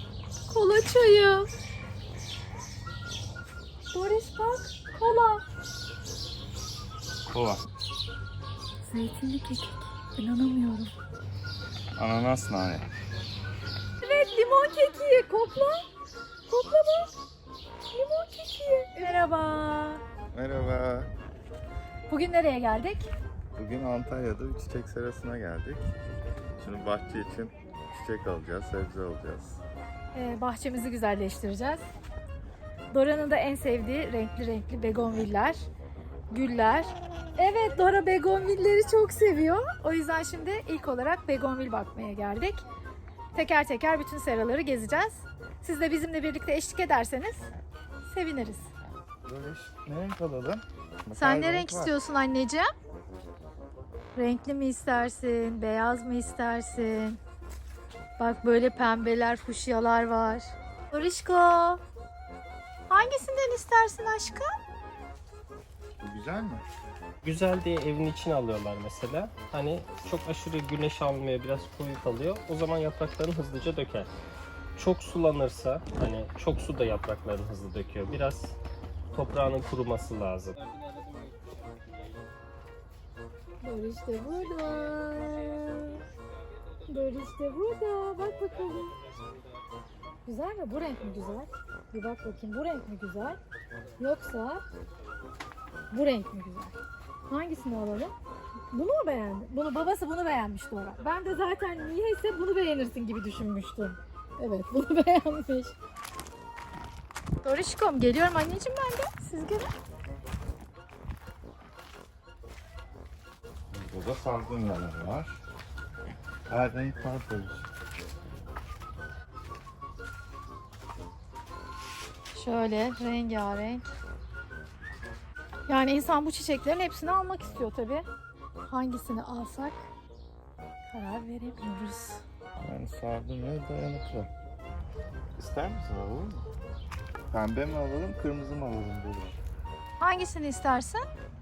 Kola çayı. Doris bak kola. Kola. Zeytinli kekik. İnanamıyorum. Ananas nane. Evet limon kekiği. Kokla. Kokla bak. Limon kekiği. Merhaba. Merhaba. Bugün nereye geldik? Bugün Antalya'da bir çiçek serasına geldik. Şimdi bahçe için çiçek alacağız, sebze alacağız. Ee, bahçemizi güzelleştireceğiz. Dora'nın da en sevdiği renkli renkli begonviller, güller. Evet Dora begonvilleri çok seviyor. O yüzden şimdi ilk olarak begonvil bakmaya geldik. Teker teker bütün seraları gezeceğiz. Siz de bizimle birlikte eşlik ederseniz seviniriz. Böyle ne renk alalım? Sen ne renk istiyorsun anneciğim? Renkli mi istersin? Beyaz mı istersin? Bak böyle pembeler, fuşyalar var. Dorişko. Hangisinden istersin aşkım? Bu güzel mi? Güzel diye evin içine alıyorlar mesela. Hani çok aşırı güneş almıyor, biraz koyu kalıyor. O zaman yapraklarını hızlıca döker. Çok sulanırsa, hani çok su da yapraklarını hızlı döküyor. Biraz toprağının kuruması lazım. Doriş de burada. Doriş de burada. Bak bakalım. Güzel mi? Bu renk mi güzel? Bir bak bakayım. Bu renk mi güzel? Yoksa bu renk mi güzel? Hangisini alalım? Bunu mu beğendin? Bunu babası bunu beğenmişti Dora. Ben de zaten niyeyse bunu beğenirsin gibi düşünmüştüm. Evet bunu beğenmiş. Dorişkom geliyorum anneciğim ben de. Siz gelin. Burada sardunyalar var. Her renk var böyle. Şöyle rengarenk. Yani insan bu çiçeklerin hepsini almak istiyor tabi. Hangisini alsak karar veremiyoruz. Yani sardunya dayanıklı. İster misin alalım mı? Pembe mi alalım, kırmızı mı alalım burada? Hangisini istersen?